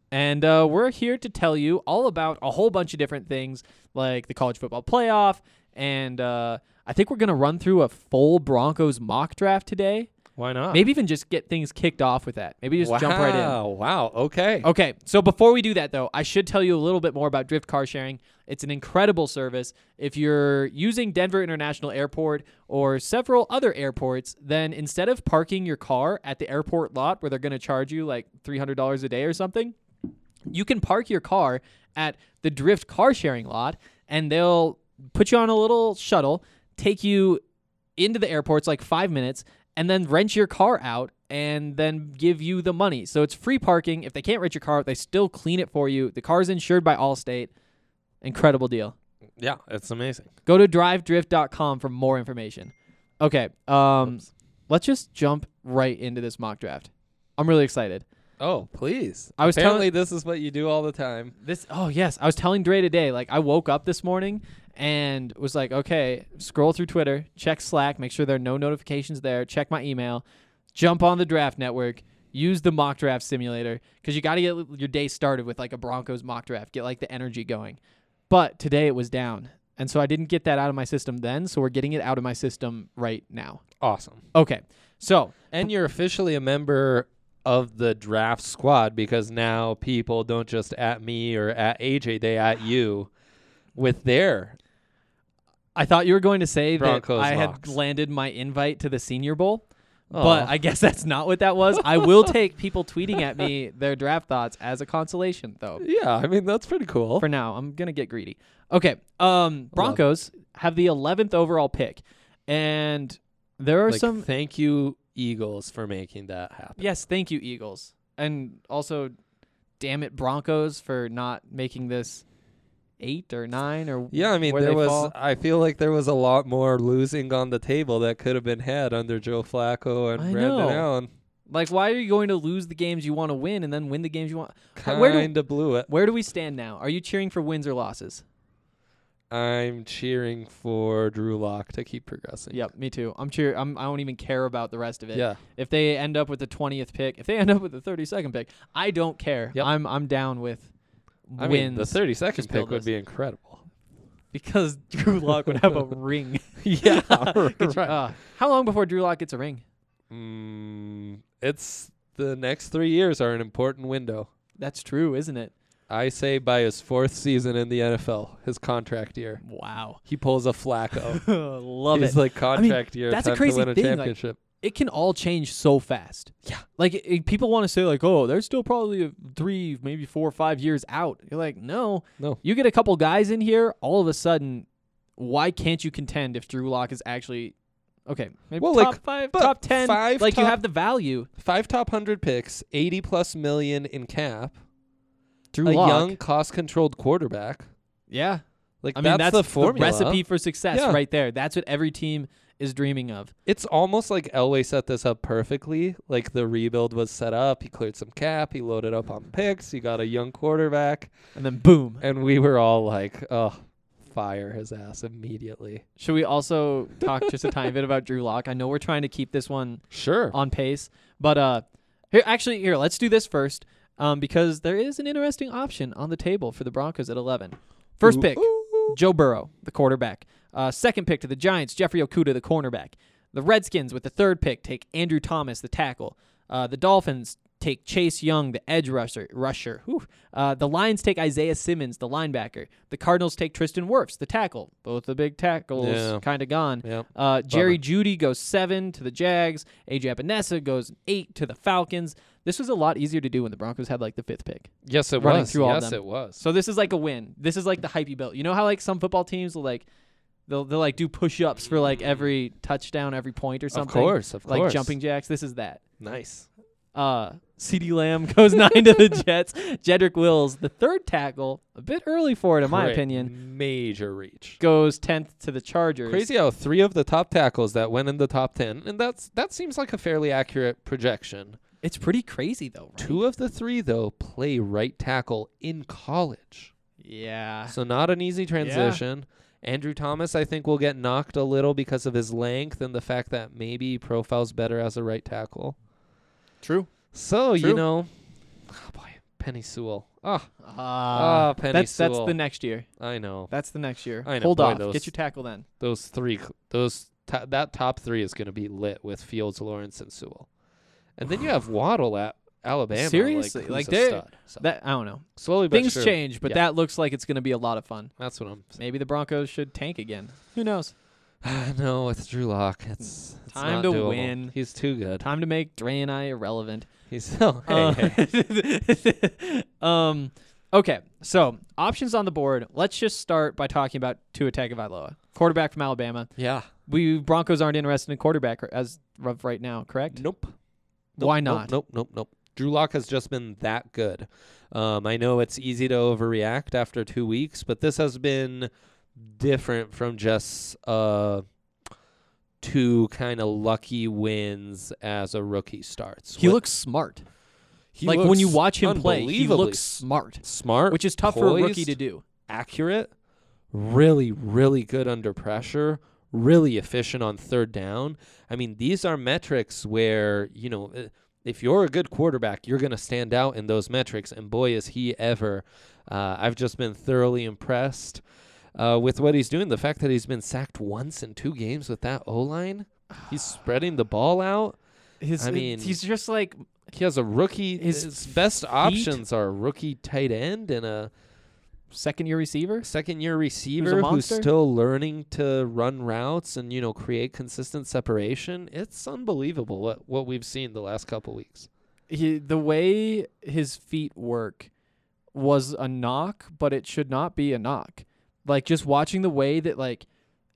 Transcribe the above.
And uh, we're here to tell you all about a whole bunch of different things like the college football playoff. And uh, I think we're going to run through a full Broncos mock draft today. Why not? Maybe even just get things kicked off with that. Maybe just wow, jump right in. Oh. Wow. Okay. Okay, so before we do that though, I should tell you a little bit more about Drift Car Sharing. It's an incredible service. If you're using Denver International Airport or several other airports, then instead of parking your car at the airport lot where they're going to charge you like $300 a day or something, you can park your car at the Drift Car Sharing lot and they'll put you on a little shuttle, take you into the airports like five minutes and then rent your car out and then give you the money. So it's free parking. If they can't rent your car out, they still clean it for you. The car's insured by Allstate. Incredible deal. Yeah, it's amazing. Go to drivedrift.com for more information. Okay, um, let's just jump right into this mock draft. I'm really excited. Oh, please. I was Apparently, this is what you do all the time. This oh yes, I was telling Dre today. Like I woke up this morning and was like, okay, scroll through Twitter, check Slack, make sure there are no notifications there, check my email, jump on the draft network, use the mock draft simulator because you got to get your day started with like a Broncos mock draft, get like the energy going. But today it was down, and so I didn't get that out of my system then. So we're getting it out of my system right now. Awesome. Okay, so And you're officially a member of the draft squad because now people don't just at me or at AJ, they at you with their. I thought you were going to say Broncos that I locks. had landed my invite to the Senior Bowl, Aw. but I guess that's not what that was. I will take people tweeting at me their draft thoughts as a consolation, though. Yeah, I mean, that's pretty cool. For now, I'm gonna get greedy. Okay, um, Broncos have the 11th overall pick, and there are Like, some. Thank you, Eagles, for making that happen. yes, thank you, Eagles, and also, damn it, Broncos for not making this eight or nine or Yeah, I mean, where there they was. fall. I feel like there was a lot more losing on the table that could have been had under Joe Flacco and I Brandon know. Allen. Like, why are you going to lose the games you want to win and then win the games you want? How- Uh, Where do Kind of blew it. where do we stand now? Are you cheering for wins or losses? I'm cheering for Drew Lock to keep progressing. Yep, me too. I'm cheer. I'm, I don't even care about the rest of it. Yeah. If they end up with the 20th pick, if they end up with the 32nd pick, I don't care. Yep. I'm I'm down with I mean, wins the 30 second Just build pick would us. be incredible. because Drew Lock would have a ring. yeah. Good- uh, how long before Drew Lock gets a ring? Mm, it's the next three years are an important window. That's true, isn't it? I say by his fourth season in the NFL, his contract year, Wow. he pulls a Flacco. Love He's it. like contract year. that's a time crazy to win a thing, like- championship. it can all change so fast. Yeah. Like it, it- people want to say like, "Oh, they're still probably uh, 3, maybe 4 or 5 years out." You're like, "No. No. You get a couple guys in here, all of a sudden why can't you contend if Drew Lock is actually okay, maybe Well, top like, 5, but top 10, five like you top- have the value. Five top hundred picks, eighty plus million in cap, Drew a Lock. young, cost controlled quarterback. yeah. Like I mean, that's, that's, the formula. recipe for success Yeah. right there. That's what every team is dreaming of. It's almost like Elway set this up perfectly. Like the rebuild was set up. He cleared some cap. He loaded up on picks. He got a young quarterback, And then boom. and we were all like, "Oh, fire his ass immediately." Should we also talk just a tiny bit about Drew Lock? I know we're trying to keep this one Sure. on pace. But uh, here actually here let's do this first um, because there is an interesting option on the table for the Broncos at 11. First pick, Joe Burrow, the quarterback. Uh, second pick to the Giants, Jeffrey Okuda, the cornerback. The Redskins with the third pick take Andrew Thomas, the tackle. Uh, the Dolphins take Chase Young, the edge rusher. Rusher. Whew. Uh, the Lions take Isaiah Simmons, the linebacker. The Cardinals take Tristan Wirfs, the tackle. Both the big tackles Yeah. kind of gone. Yeah. Uh, Jerry Judy goes seven to the Jags. AJ Epinesa goes eight to the Falcons. This was a lot easier to do when the Broncos had like the fifth pick. Yes, it running was. through all yes, them. it was. So this is like a win. This is like the hype you built. You know how like some football teams will like they'll they'll like do push ups for like every touchdown, every point or something. of course, of Like course. jumping jacks. This is that. Nice. Uh CD Lamb goes nine to the Jets. Jedrick Wills, the third tackle, a bit early for it in my Great. opinion, major reach. goes tenth to the Chargers. Crazy how three of the top tackles that went in the top ten, and that's that seems like a fairly accurate projection. It's pretty crazy though, right? Two of the three though play right tackle in college, Yeah. so not an easy transition. Andrew Thomas, I think, will get knocked a little because of his length and the fact that maybe he profiles better as a right tackle. True. So you True. know, oh boy, Penny Sewell. Oh, Ah, Penny that's that's Sewell. the next year. I know That's the next year. I know, Hold boy, off. those- Get your tackle then. those three. c- Those to- that top three is going to be lit with Fields, Lawrence, and Sewell, and then you have Waddle at Alabama. Seriously, like, like, who's a they're- stud. So That I don't know. slowly but Things surely. change, but Yeah. that looks like it's going to be a lot of fun. That's what I'm. Maybe the Broncos should tank again. Who knows? saying. no, it's Drew Lock. It's, it's Time not to doable. win. He's too good. Time to make Dre and I irrelevant. He's still. Hey, Uh, hey. um, okay, so options on the board. Let's just start by talking about Tua Tagovailoa, quarterback from Alabama. Yeah. We Broncos aren't interested in quarterback r- as of right now, correct? Nope. Why Nope, not? Nope, nope, nope. Drew Lock has just been that good. Um, I know it's easy to overreact after two weeks, but this has been different from just uh, two kind of lucky wins as a rookie starts. He What- looks smart. he like when you looks watch him play, he unbelievably looks smart, smart, which is tough for a rookie to poised, do. accurate, really, really good under pressure, really efficient on third down. I mean, these are metrics where, you know, i- if you're a good quarterback, you're going to stand out in those metrics. And boy, is he ever. Uh, I've just been thoroughly impressed uh, with what he's doing. The fact that he's been sacked once in two games with that O line, he's spreading the ball out. His, I mean- he's just like He has a rookie. His His, best feet- options are a rookie tight end and a second year receiver. second year receiver who's monster? still learning to run routes and you know create consistent separation it's unbelievable what, what we've seen the last couple weeks He, the way his feet work was a knock, but it should not be a knock. Like just watching the way that like,